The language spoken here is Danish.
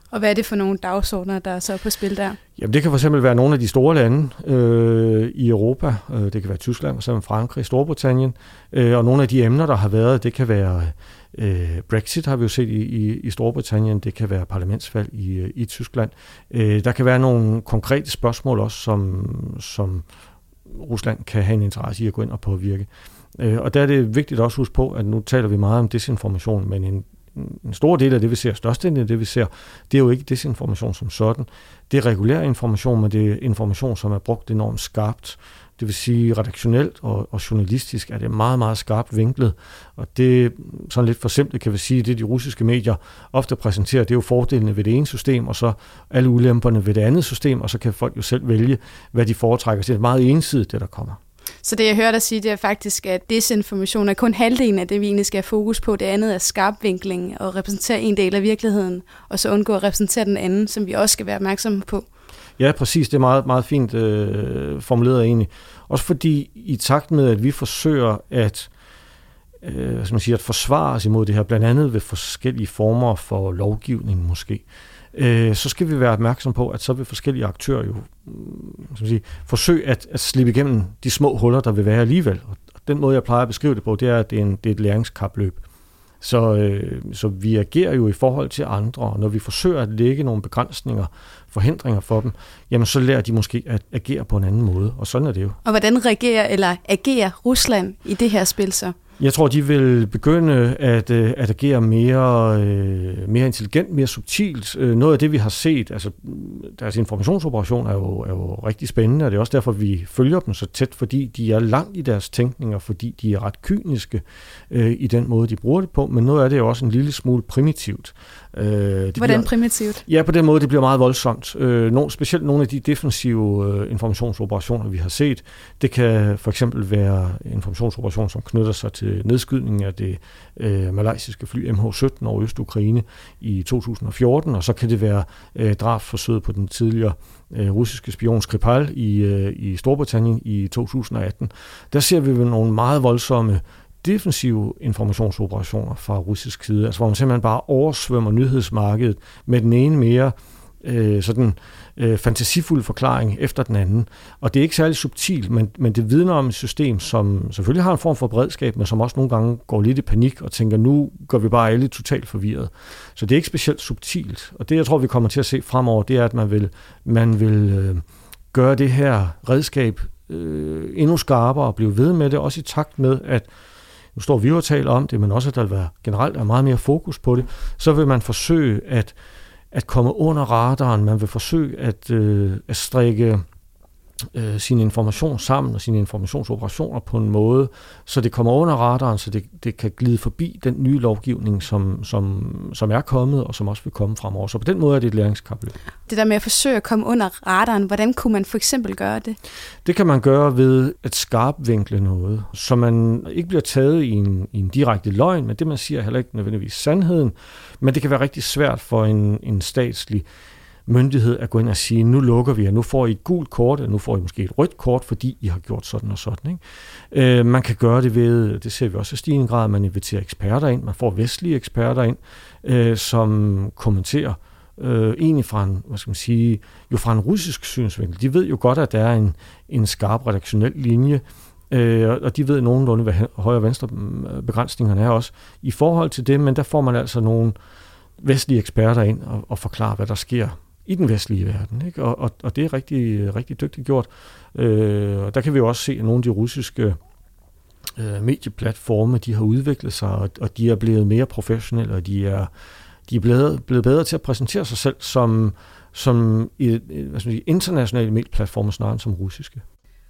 Og hvad er det for nogle dagsordner, der er så på spil der? Jamen det kan fx være nogle af de store lande øh, i Europa. Øh, det kan være Tyskland, for eksempel Frankrig, Storbritannien. Øh, og nogle af de emner, der har været, det kan være øh, Brexit, har vi jo set i, i, i Storbritannien. Det kan være parlamentsvalg i, i Tyskland. Øh, der kan være nogle konkrete spørgsmål også, som, som Rusland kan have en interesse i at gå ind og påvirke. Øh, Øh, og der er det vigtigt også at huske på, at nu taler vi meget om desinformation, men en en stor del af det, vi ser, størstedelen af det, vi ser, det er jo ikke desinformation som sådan. Det er regulær information, men det er information, som er brugt enormt skarpt. Det vil sige, redaktionelt og, og journalistisk er det meget, meget skarpt vinklet. Og det, sådan lidt for simpelt kan vi sige, det de russiske medier ofte præsenterer, det er jo fordelene ved det ene system, og så alle ulemperne ved det andet system, og så kan folk jo selv vælge, hvad de foretrækker. Så det er meget ensidigt, det der kommer. Så det, jeg hører dig sige, det er faktisk, at desinformation er kun halvdelen af det, vi egentlig skal have fokus på. Det andet er skarpvinkling og repræsentere en del af virkeligheden, og så undgå at repræsentere den anden, som vi også skal være opmærksomme på. Ja, præcis. Det er meget, meget fint øh, formuleret egentlig. Også fordi i takt med, at vi forsøger at, øh, som man siger, at forsvare os imod det her, blandt andet ved forskellige former for lovgivning måske, øh, så skal vi være opmærksom på, at så vil forskellige aktører jo skal som sige, forsøge at, at slippe igennem de små huller, der vil være alligevel. Og den måde, jeg plejer at beskrive det på, det er, at det er, en, det er et læringskapløb. Så, øh, så vi agerer jo i forhold til andre, og når vi forsøger at lægge nogle begrænsninger, forhindringer for dem, jamen så lærer de måske at agere på en anden måde, og sådan er det jo. Og hvordan reagerer eller agerer Rusland i det her spil så? Jeg tror, de vil begynde at, øh, at agere mere, øh, mere intelligent, mere subtilt. Øh, noget af det, vi har set, altså deres informationsoperation er jo, er jo rigtig spændende, og det er også derfor, vi følger dem så tæt, fordi de er langt i deres tænkninger, fordi de er ret kyniske øh, i den måde, de bruger det på, men noget af det er også en lille smule primitivt. Øh, det Hvordan bliver, primitivt? Ja, på den måde, det bliver meget voldsomt. Øh, no, specielt nogle af de defensive øh, informationsoperationer, vi har set, det kan for eksempel være informationsoperationer, som knytter sig til Øh, nedskydningen af det øh, malaysiske fly MH17 over Øst-Ukraine i 2014, og så kan det være øh, drabsforsøget på den tidligere øh, russiske spion Skripal i, øh, i Storbritannien i 2018. Der ser vi nogle meget voldsomme defensive informationsoperationer fra russisk side, altså hvor man simpelthen bare oversvømmer nyhedsmarkedet med den ene mere øh, sådan øh, Øh, fantasifuld forklaring efter den anden. Og det er ikke særlig subtilt, men, men det vidner om et system, som selvfølgelig har en form for beredskab, men som også nogle gange går lidt i panik og tænker, nu går vi bare alle totalt forvirret. Så det er ikke specielt subtilt. Og det, jeg tror, vi kommer til at se fremover, det er, at man vil, man vil øh, gøre det her redskab øh, endnu skarpere og blive ved med det, også i takt med, at nu står vi jo og taler om det, men også at der vil være generelt er meget mere fokus på det, så vil man forsøge at, at komme under radaren, man vil forsøge at, øh, at strikke øh, sin information sammen og sine informationsoperationer på en måde, så det kommer under radaren, så det, det kan glide forbi den nye lovgivning, som, som, som er kommet, og som også vil komme fremover. Så på den måde er det et læringskapløb. Det der med at forsøge at komme under radaren, hvordan kunne man for eksempel gøre det? Det kan man gøre ved at skarpvinkle noget, så man ikke bliver taget i en, i en direkte løgn, men det man siger er heller ikke nødvendigvis sandheden, men det kan være rigtig svært for en, en statslig myndighed at gå ind og sige, nu lukker vi, jer, nu får I et gult kort, eller nu får I måske et rødt kort, fordi I har gjort sådan og sådan. Ikke? Øh, man kan gøre det ved, det ser vi også i stigende grad, at man inviterer eksperter ind, man får vestlige eksperter ind, øh, som kommenterer øh, egentlig fra en, hvad skal man sige, jo fra en russisk synsvinkel. De ved jo godt, at der er en, en skarp redaktionel linje, øh, og de ved nogenlunde, hvad højre og venstre mm, øh, begrænsningerne er også i forhold til det, men der får man altså nogle vestlige eksperter ind og, og forklare, hvad der sker i den vestlige verden. Ikke? Og, og, og det er rigtig, rigtig dygtigt gjort. Øh, og der kan vi jo også se, at nogle af de russiske øh, medieplatforme, de har udviklet sig, og, og de er blevet mere professionelle, og de er, de er blevet, blevet bedre til at præsentere sig selv som, som i, hvad skal man sige, internationale medieplatforme snarere end som russiske.